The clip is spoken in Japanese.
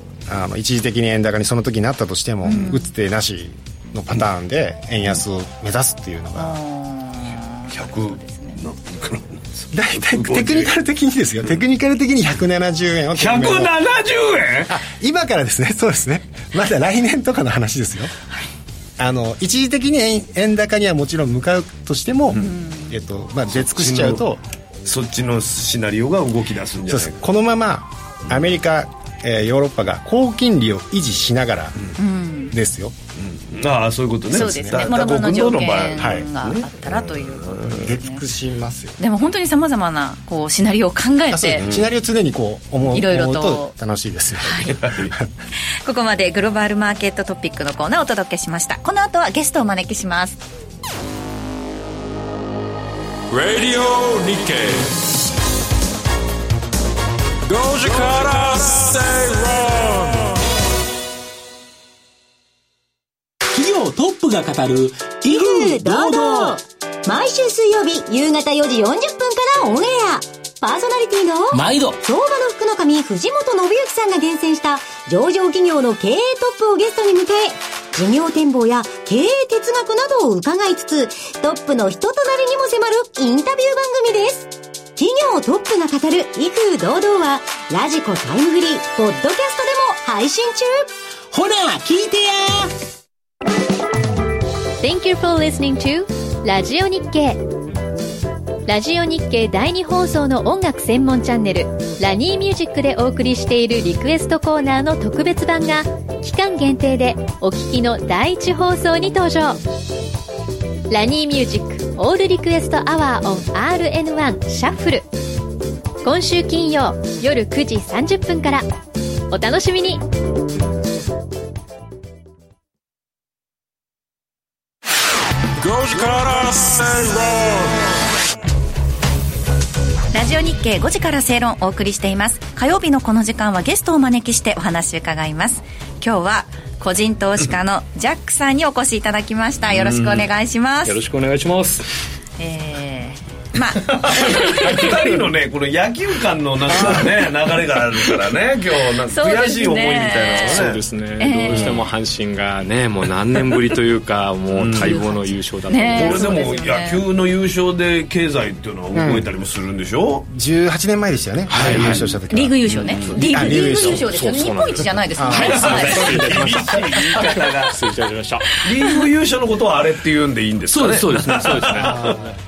あの一時的に円高にその時になったとしても、打つ手なしのパターンで円安を目指すっていうのが、 100の大体テクニカル的にですよ、テクニカル的に170円を170 170円今からですね そうですねまだ来年とかの話ですよ、あの一時的に円円高にはもちろん向かうとしても、えっとまあ、出尽くしちゃうとそっちのシナリオが動き出すんじそゃうなでいすこのままアメリカ、えーヨーロッパが高金利を維持しながらですよ、かああそういうことねそうですねだもろもろの条件他国の場合はいがあったらということ出です尽ねくしますよでも本当にさまざまなこうシナリオを考えあそうでてすねシナリオ常にこう思ういろいろ思とうと楽しいですよ、ここまでグローバルマーケットトピックのコーナーをお届けしましたこの後はゲストをお招きします Radio Nikkei. Doja Cat, stay wrong. 企業トップが語る威風堂々毎週水曜日夕方4時40分からオンエアパーソナリティの毎度相場の福の神藤本信之さんが厳選した上場企業の経営トップをゲストに迎え事業展望や経営哲学などを伺いつつトップの人となりにも迫るインタビュー番組です企業トップが語る威風堂々はラジコタイムフリーポッドキャストでも配信中ほら聞いてや Thank you for listening to ラジオ日経ラジオ日経第2放送の音楽専門チャンネルラニーミュージックでお送りしているリクエストコーナーの特別版が期間限定でお聞きの第1放送に登場ラニーミュージックオールリクエストアワーオン RN1 シャッフル今週金曜夜9時30分からお楽しみに時から正ラジオ日経5時から正論お送りしています火曜日のこの時間はゲストをお招きしてお話を伺います今日は個人投資家のジャックさんにお越しいただきましたよろしくお願いしますよろしくお願いします。えーまあ二人のねこの野球観の中か ね流れがあるからね今日なんかそうですね悔しい思いみたいなそのうねですね、どうしても阪神がねもう何年ぶりとい うかもう待望の優勝だと思いますねこれでそうもですよね野球の優勝で経済っていうのは動いたりもするんでしょ、 18年前でしたよね、はい優勝した時はリーグ優勝ねリーあグリリーーグ優グ勝優勝ですよね日本一じゃないですもんねはい失礼いたしましたリーグ優勝のことはあれって言うんでいいんですかね そうですねそうですね